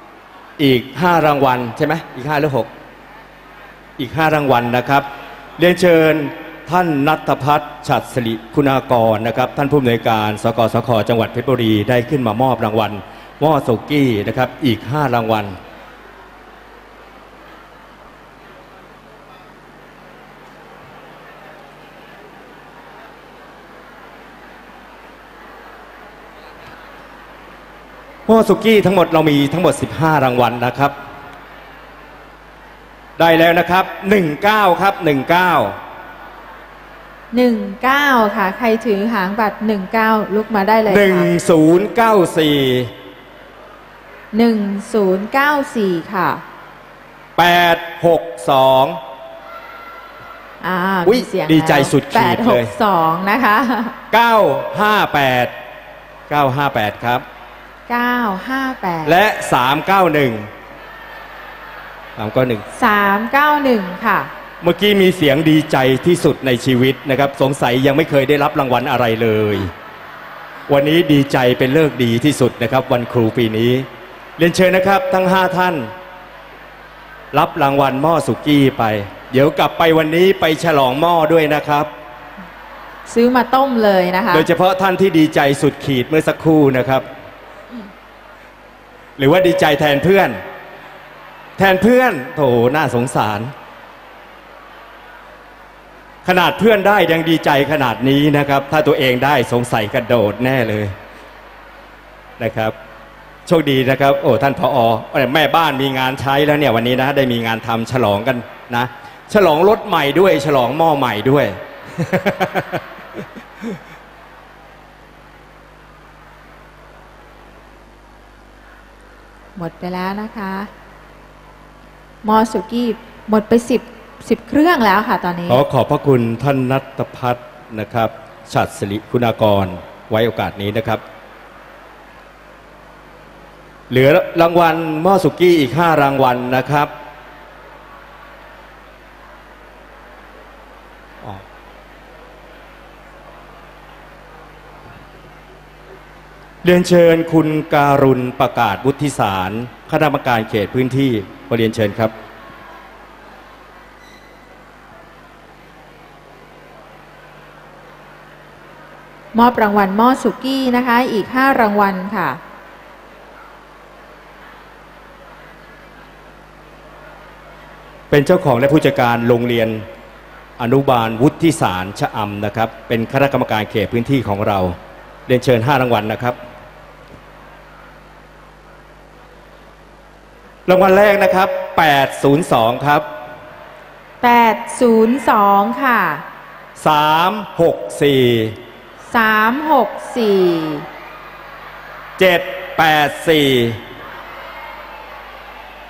อีก 5 รางวัลใช่ไหมอีก 5 หรือ 6 อีก 5 รางวัลนะครับ เรียนเชิญท่านนัทพัฒน์ฉัตรสิริคุณากรนะครับ ท่านผู้อำนวยการสกสคจังหวัดเพชรบุรีได้ขึ้นมามอบรางวัลหม้อสุกี้นะครับอีก 5 รางวัล หม้อสุกี้ทั้งหมดเรามีทั้งหมด 15 รางวัลนะครับ ได้แล้วนะครับ 19 ครับ 19หนึ่งเก้าค่ะ ใครถือหางบัตรหนึ่งเก้าลุกมาได้เลยค่ะ1094หนึ่งศูนย์เก้าสี่ค่ะ 862อ่าอุ๊ยมีเสียงดีใจสุดขีแปดดหเลกยสองนะคะ 958 958 ครับ เก้าห้าแปดและ 391 391สามเก้าหนึ่งค่ะ เมื่อกี้มีเสียงดีใจที่สุดในชีวิตนะครับ สงสัยยังไม่เคยได้รับรางวัลอะไรเลย วันนี้ดีใจเป็นเลิกดีที่สุดนะครับ วันครูปีนี้ เรียนเชิญนะครับ ทั้ง 5 ท่าน รับรางวัลหม้อสุกี้ไป เดี๋ยวกลับไปวันนี้ไปฉลองหม้อด้วยนะครับ ซื้อมาต้มเลยนะคะ โดยเฉพาะท่านที่ดีใจสุดขีดเมื่อสักครู่นะครับ หรือว่าดีใจแทนเพื่อน แทนเพื่อนโถน่าสงสาร ขนาดเพื่อนได้ยังดีใจขนาดนี้นะครับ ถ้าตัวเองได้สงสัยกระโดดแน่เลยนะครับโชคดีนะครับ โอ้ท่านพออแม่บ้านมีงานใช้แล้วเนี่ยวันนี้นะได้มีงานทำฉลองกันนะ ฉลองรถใหม่ด้วย ฉลองหม้อใหม่ด้วย หมดไปแล้วนะคะมอสุกี้หมดไปสิบสิบเครื่องแล้วค่ะตอนนี้ขอขอบพระคุณท่านนัทพัฒน์นะครับฉัตรสิริคุณากรไว้โอกาสนี้นะครับ เหลือรางวัลมอสุกี้อีก 5 รางวัลนะครับอ๋อ เรียนเชิญคุณการุณประกาศวุฒิสารคณะกรรมการเขตพื้นที่ขอเรียนเชิญครับ มอบรางวัลหม้อสุกี้นะคะ อีก 5 รางวัลค่ะ เป็นเจ้าของและผู้จัดการโรงเรียนอนุบาลวุฒิสารชะอำนะครับ เป็นคณะกรรมการเขตพื้นที่ของเราเรียนเชิญ 5 รางวัลนะครับ รางวัลแรกนะครับ 802 ครับ 802 ค่ะ 364 364 784